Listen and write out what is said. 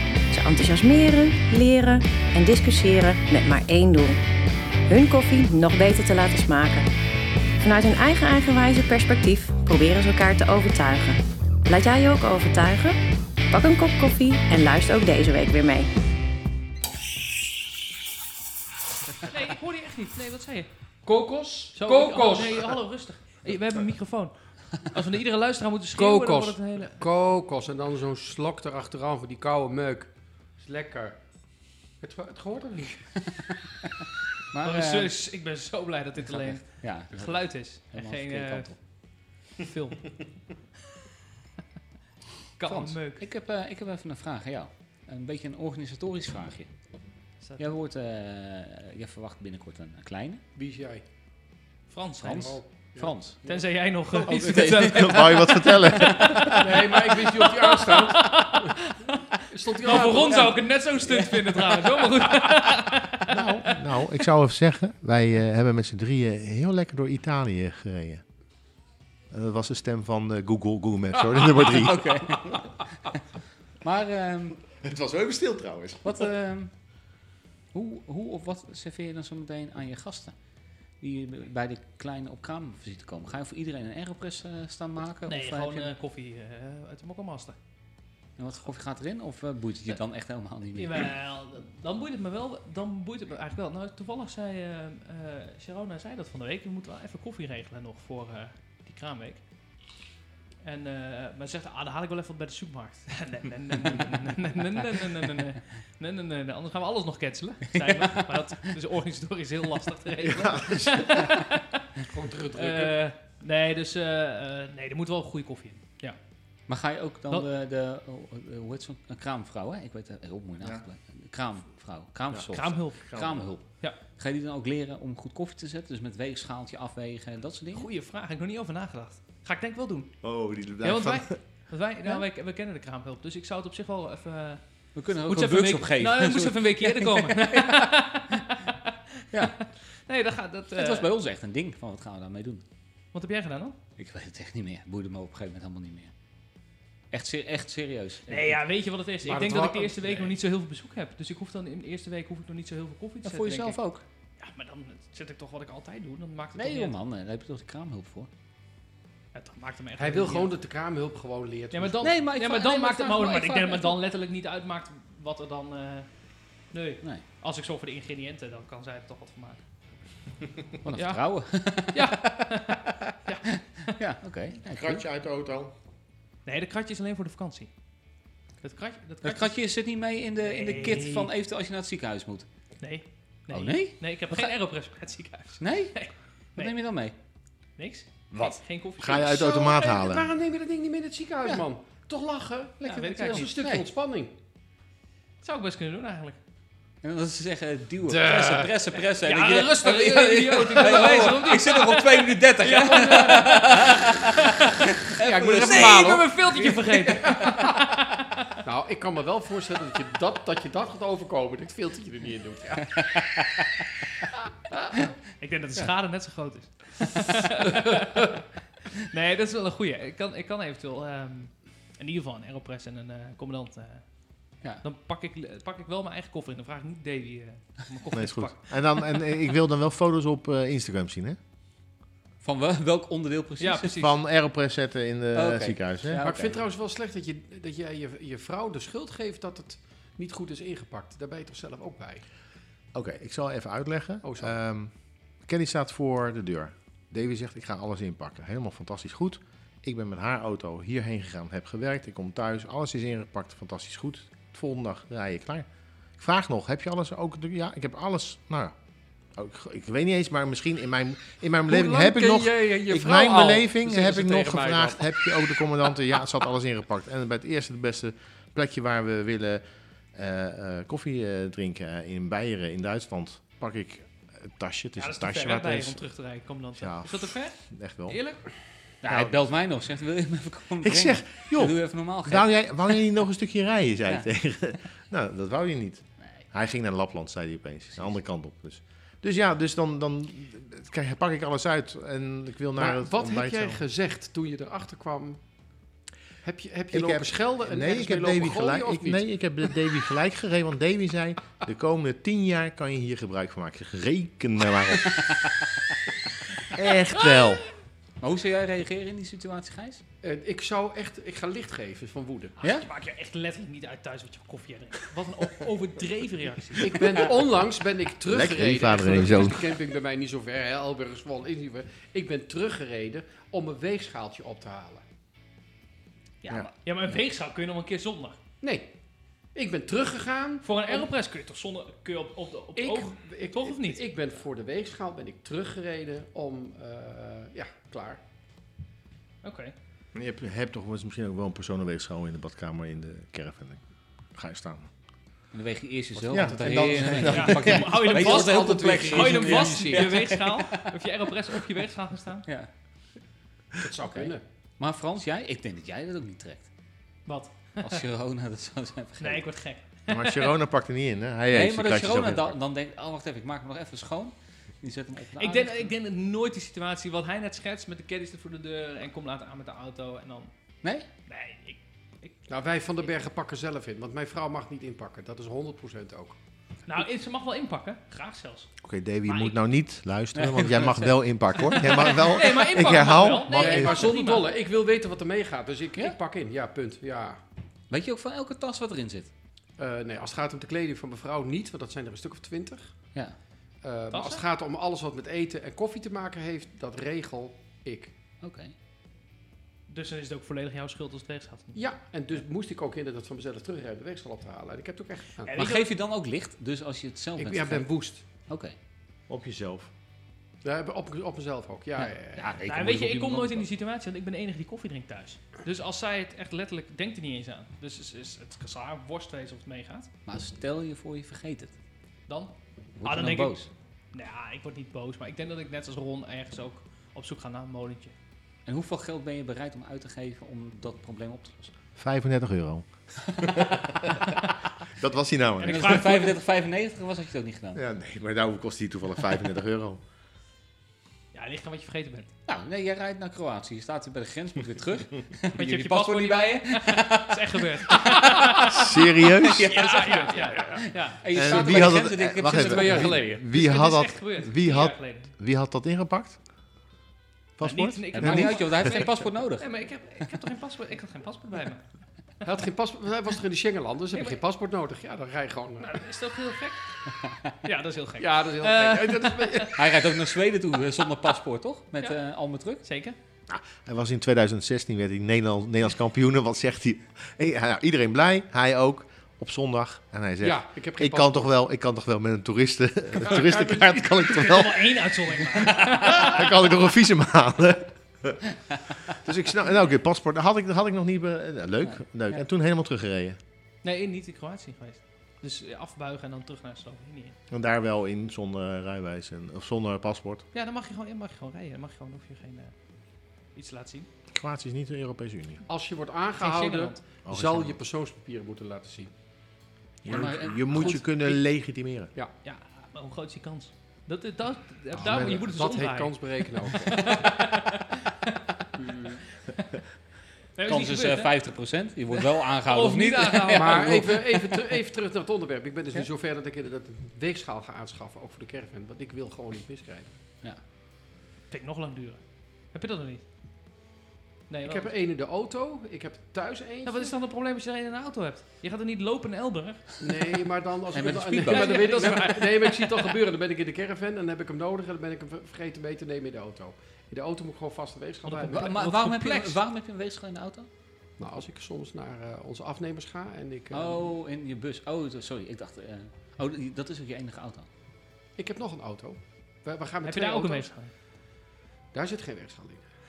Ze enthousiasmeren, leren en discussiëren met maar één doel: hun koffie nog beter te laten smaken. Vanuit hun eigen eigenwijze perspectief proberen ze elkaar te overtuigen. Laat jij je ook overtuigen? Pak een kop koffie en luister ook deze week weer mee. Nee, ik hoor je echt niet. Nee, wat zei je? Kokos? Zo, Kokos! oh, nee, hallo, rustig. Hey, we hebben een microfoon. Als we naar iedere luisteraar moeten schreeuwen, dan Kokos. wordt het een hele... Kokos en dan zo'n slok erachteraan voor die koude meuk. Is lekker. Het, het gehoord of niet? Maar Oh, eh, zus, ik ben zo blij dat dit gaat alleen echt. ja, het geluid is. En helemaal geen verkeerde eh, kant op. film. Kan Frans, meuk. Ik heb, eh, ik heb even een vraag aan jou. Een beetje een organisatorisch vraagje. Staat- Jij, wordt, eh, jij verwacht binnenkort een, een kleine. Wie is jij? Frans, Frans. Frans. Oh, ja. Frans. Tenzij jij nog eh, Oh, iets oké. te vertellen hebt. Wou je wat vertellen? Nee, maar ik wist niet of die aanstaat. Stond die Nou, aan? voor ons zou ik het net zo stunt vinden trouwens. hoor, Maar goed. nou, nou, ik zou even zeggen, wij eh, hebben met z'n drieën heel lekker door Italië gereden. En dat was de stem van eh, Google, Google Maps, hoor, de nummer drie. Oké. maar ehm, Het was wel even stil trouwens. wat, ehm, hoe, hoe of wat serveer je dan zo meteen aan je gasten? Die bij de kleine op kamervisite komen. Ga je voor iedereen een aeropress eh, staan maken? Nee, of, eh, gewoon heb je- eh, koffie eh, uit de mokkelmaster. en wat voor koffie gaat erin? Of eh, boeit het je dan echt helemaal niet meer? Jawel, dan boeit het me wel. Dan boeit het me eigenlijk wel. Nou, toevallig zei eh eh, Sharona zei dat van de week. We moeten wel even koffie regelen nog voor eh, die kraamweek. En, eh, maar ze zegt, ah, dan haal ik wel even wat bij de supermarkt. Nee, nee, nee, nee, nee, nee, nee, nee, nee, nee, nee, nee, nee, nee, nee. Anders gaan we alles nog cancelen. zei ze. Maar dat is dus organisatorisch heel lastig te regelen. Gewoon terugdrukken. Eh, nee, dus eh, eh, nee, er moet wel goede koffie in. Ja. Maar ga je ook dan Dat- de, de, oh, eh, hoe heet zo'n een kraamvrouw, hè? Ik weet het heel mooi naam. Kraamvrouw, kraamverzorg. Kraamhulp. Kraamhulp. Ja. Ga je die dan ook leren om goed koffie te zetten? Dus met weegschaaltje afwegen en dat soort dingen? Goeie vraag, ik heb nog niet over nagedacht. Ga ik denk ik wel doen. Oh, die Ja, want van- wij, want wij, nou, wij, wij kennen de kraamhulp, dus ik zou het op zich wel even... eh, We kunnen ook moet een even workshop week- geven. Nou, we moest Sorry. even een weekje eerder komen. Ja. Nee, dat gaat... Dat, eh, het was bij ons echt een ding van wat gaan we daarmee doen? Wat heb jij gedaan dan? Ik weet het echt niet meer. Boeide me op een gegeven moment helemaal niet meer. Echt, ser- echt serieus. Nee, ja, weet je wat het is? Maar ik denk dat dat wa- ik de eerste week nee. nog niet zo heel veel bezoek heb. Dus ik hoef dan in de eerste week hoef ik nog niet zo heel veel koffie te En zetten. voor denk jezelf ik. ook? Ja, maar dan zet ik toch wat ik altijd doe. Dan maakt het Nee toch joh niet uit. man, eh, daar heb je toch de kraamhulp voor? Ja, dat maakt het me echt Hij niet wil uit. gewoon dat de kraamhulp gewoon leert. Ja, maar dan, Nee, maar ik ja, maar vraag- dan nee, maar maakt ik het me vraag- maar ik ik denk dat vraag- het dan letterlijk niet uitmaakt wat er dan... eh, nee, Nee. als ik zorg voor de ingrediënten, dan kan zij er toch wat van maken. Wat een Ja. vertrouwen. Ja. ja, oké. Nee, cool. Kratje uit de auto. Nee, dat kratje is alleen voor de vakantie. Dat kratje... Dat Dat kratje, kratje zit niet mee in de, in de kit Nee. van eventueel als je naar het ziekenhuis moet. Nee. Oh, nee? Nee, ik heb Wat geen aeropress bij het ziekenhuis. Nee? Wat Nee. neem je dan mee? Niks. Wat? Geen koffie. Ga je uit de automaat Zo, eh, halen. Waarom neem je dat ding niet mee naar het ziekenhuis, Ja. man? Toch lachen? Lekker. weet ik dat is eigenlijk een niet. stukje Nee. ontspanning. Dat zou ik best kunnen doen eigenlijk. En dan ze zeggen duwen, Duh. pressen, pressen, pressen. En Ja, ik denk, rustig, ja, oh. ja, idioot, ik ja, ben ja, bezig, ja, of Ik zit nog op 2 minuten 30. Ja, Ja, ik moet er even Nee, halen, ik ben hoor. mijn filtertje vergeten. Nou, ik kan me wel voorstellen dat je dat, dat, je dat gaat overkomen. Dat filtertje er niet in doet. Ja. ik denk dat de schade net zo groot is. nee, dat is wel een goeie. Ik kan, ik kan eventueel ehm, in ieder geval een aeropress en een eh, commandant. eh, Ja. Dan pak ik, pak ik wel mijn eigen koffer in. Dan vraag ik niet Davy eh, om mijn koffer Nee, te is goed. pakken. En, dan, en eh, ik wil dan wel foto's op eh, Instagram zien, hè? Van wel- welk onderdeel precies? Ja, precies. Van Aeropress zetten in de Oh, oké. eh, ziekenhuis, hè? Ja. Maar ik oké. vind trouwens wel slecht dat je, dat je, je je vrouw de schuld geeft dat het niet goed is ingepakt. Daar ben je toch zelf ook Nou, bij? Oké, ik zal even uitleggen. Oh, zo. Ehm, Kenny staat voor de deur. Davy zegt, ik ga alles inpakken. Helemaal fantastisch goed. Ik ben met haar auto hierheen gegaan, heb gewerkt. Ik kom thuis, alles is ingepakt, fantastisch goed. De volgende dag rij je klaar. Ik vraag nog, heb je alles ook? Ja, ik heb alles. Nou, ja. Oh, ik, ik weet niet eens, maar misschien in mijn, in mijn beleving Hoe lang heb ik ken nog... jij je in vrouw mijn al? beleving Zeggen heb ze ik nog tegen mij dan. gevraagd, heb je ook de commandante? Ja, ze had alles ingepakt. En bij het eerste de beste plekje waar we willen eh, eh, koffie eh, drinken eh, in Beieren in Duitsland, pak ik het tasje. Het is Ja, dat een is te tasje ver waar hè, het bij je is. om terug te rijden. Commandant. Ja. Is dat te ver? Echt wel. Eerlijk? Nou, hij belt mij nog, zegt wil je me even komen Ik zeg, joh. joh, Doe even normaal gek. wou jij, wou jij niet nog een stukje rijden, zei Ja. ik tegen. Nou, dat wou je niet. Nee. Hij ging naar Lapland, zei hij opeens. De andere kant op. Dus. Dus ja, dus dan, dan krijg- pak ik alles uit en ik wil naar Maar het wat heb ontbijt jij zo. gezegd toen je erachter kwam? Heb je, heb je Ik lopen heb- schelden en Nee, ergens ik heb mee lopen Davy gooien gelijk. of Ik, niet? nee, ik heb Davy gelijk gegeven, want Davy zei: de komende tien jaar kan je hier gebruik van maken. Ik zeg, Reken er maar op. Echt wel. Maar hoe zou jij reageren in die situatie, Gijs? Eh, ik zou echt... Ik ga licht geven van woede. Ah, Ja? Je maakt je echt letterlijk niet uit thuis wat je voor koffie hebt. Wat een o- overdreven reactie. Ik ben onlangs ben ik teruggereden. Lekker, je vader en je Gelukkig is zoon. de camping bij mij niet zo ver. hè, Elburg, Zwolle, is niet ver. Ik ben teruggereden om een weegschaaltje op te halen. Ja, Ja. Maar, ja, maar een weegschaal kun je nog een keer zonder. Nee, ik ben teruggegaan. Voor een aeropress kun je toch zonder kun je op, op, de- op het Ik, oog. ik, toch of niet? Ik ben voor de weegschaal ben ik teruggereden om... eh, ja, klaar. Oké. Je hebt, hebt toch wel eens misschien ook wel een personenweegschaal in de badkamer in de caravan. Ga je staan. En dan weeg je eerst jezelf. Ja, want dan en ben je- dan- nee, dan- dan pak je hem. Hou je hem Weet je wat vast, de heel complex hou je hem is? vast, je weegschaal. Of je aeropress op je weegschaal gaan staan. Ja. Dat zou kunnen. Maar Frans, jij? Ik denk dat jij dat ook niet trekt. Wat? Als Sharona dat zou zijn vergeten. Nee, ik word gek. Maar Sharona pakt er niet in, hè? Hij Nee, heeft maar de dat kratjes ook Sharona in de dan, dan denkt, oh wacht even, ik maak hem nog even schoon. Die zet hem op de Ik denk, aarde. ik denk dat nooit die situatie wat hij net schetst met de caddies er voor de deur en kom later aan met de auto en dan... Nee? Nee, ik, ik, Nou, wij van den Bergen pakken zelf in. Want mijn vrouw mag niet inpakken. Dat is 100% ook. nou, ze mag wel inpakken. Graag zelfs. Oké, Davy, je Maar moet ik- nou niet luisteren, Nee, want jij ik mag wil wel inpakken hoor. Jij mag wel. Nee, maar ik inpakken mag herhaal, wel. Nee, mag nee, Nee, even. maar zonder prima. dolle. Ik wil weten wat er meegaat. Dus ik, Ja? ik pak in. Ja, punt. Ja. Weet je ook van elke tas wat erin zit? Eh, nee, als het gaat om de kleding van mijn vrouw niet. Want dat zijn er een stuk of twintig. Ja. Eh, maar als het gaat om alles wat met eten en koffie te maken heeft, dat regel ik. Oké. Dus dan is het ook volledig jouw schuld als het weegschaal er niet is. Ja, en dus moest ik ook inderdaad van mezelf terugrijden de weegschaal op te halen. En ik heb het ook echt gedaan. En Maar weet je geef je dan ook licht? Dus als je het zelf Ik bent ja, ben vergeten? woest. Oké. Op jezelf. Ja, op, op mezelf ook, ja. ja, ja. Ja, Nou, weet je, ik kom nooit in die situatie, want ik ben de enige die koffie drinkt thuis. Dus als zij het echt letterlijk denkt er niet eens aan. Dus is, is het zal haar worst wezen of het meegaat. Maar stel je voor je vergeet het. Dan? Word dan je dan denk ik- boos? Nou, ja, ik word niet boos, maar ik denk dat ik net als Ron ergens ook op zoek ga naar een molentje. En hoeveel geld ben je bereid om uit te geven om dat probleem op te lossen? 35 euro. dat was hij nou. En ik En als vraag- het 35,95 was, had je het ook niet gedaan. Ja, nee, maar daarom kost hij toevallig 35 euro. Ja, ligt aan wat je vergeten bent. Nou, nee, jij rijdt naar Kroatië. Je staat hier bij de grens, moet weer terug. je Met hebt je je paspoort paspoort niet bij je. Dat is echt gebeurd. Serieus? Ja, ja, ja. ja, ja. ja. En je En staat er wie bij de had grens het- en denkt, eh, het wacht zit er even. twee jaar Wie- geleden. Wie Dit had is dat, echt gebeurd. wie Vier had- jaar geleden. wie had dat ingepakt? Nee, Paspoort? niet, ik Het heb maakt geen niet uit, joh, want hij heeft geen Nee. paspoort nodig. Nee, maar ik heb, ik heb toch geen paspoort? Ik had geen paspoort bij me. Hij, had geen paspoort, hij was er in de Schengenland, dus heb je Nee, geen paspoort nodig. Ja, dan ga je gewoon... eh, Nou, is dat heel gek? Ja, dat is heel gek. ja, dat is heel Eh. gek. Eh, dat is- Hij rijdt ook naar Zweden toe eh, zonder paspoort, toch? Met eh al mijn truck. Zeker. Hij was in 2016 werd hij Nederlands, Nederlands kampioen. En Wat zegt hij? Hey, hij- nou, iedereen blij, hij ook. Op zondag. En hij zegt: ja, ik heb geen ik, kan paspoort. toch wel, ik kan toch wel met een, toeristen, een toeristenkaart kan ik toch wel Allemaal één uitzondering maken. Dan kan ik nog een visum halen. dus ik snap, nou oké, paspoort, dat had ik, dat had ik nog niet, be- eh, leuk, Nee. leuk. Ja. En toen helemaal teruggereden. Nee, niet in Kroatië geweest. Dus eh, afbuigen en dan terug naar Slovenië. En daar wel in zonder rijwijs en, of zonder paspoort. Ja, dan mag je gewoon, mag je gewoon rijden. Dan mag je gewoon, hoef je geen eh, iets te laten zien. Kroatië is niet de Europese Unie. Als je wordt Geen aangehouden, Schengenland. Oh, is zal dat- je persoonspapieren moeten laten zien. Je, Ja, maar, eh, je moet goed, je kunnen ik- legitimeren. Ja, maar hoe groot is die kans? Dat, eh, dat, dat, Ah, daar, maar je moet het dus dat heet omdraaien. kans berekenen ook. Nee, dat Kans niet is gebeurd, eh, hè? 50%. Je wordt wel aangehouden of, Of niet. niet Oh, aangehouden. Ja, maar ik bedoel- even, even, ter- even terug naar het onderwerp. Ik ben dus Ja? nu zover dat ik inderdaad een weegschaal ga aanschaffen, ook voor de caravan. Want ik wil gewoon niet miskrijgen. Vind ik nog lang duren. Heb je dat nog niet? Nee, Ik wel. heb er één in de auto, ik heb thuis één. Nou, wat is dan het probleem als je er een in de auto hebt? Je gaat er niet lopen in Elburg. Nee, maar dan als En ik hem- met een nee, speedboot. maar dan Ja, weet dat is ik- maar- nee, maar ik zie het al gebeuren. Dan ben ik in de caravan en dan heb ik hem nodig en dan ben ik hem ver- vergeten mee te nemen in de auto. In de auto moet ik gewoon vast de weegschaal Wat een bij. me Wa- Wat maar waarom heb, je, complex. waarom heb je een weegschaal in de auto? hebben. Nou, als ik soms naar eh, onze afnemers ga en ik. eh, Oh, in je bus. Oh, t- sorry. Ik dacht... eh, oh, die- dat is ook je enige auto. Ik heb nog een auto. We, we gaan met Heb je twee daar ook een auto's. weegschaal? in? Daar zit geen weegschaal in.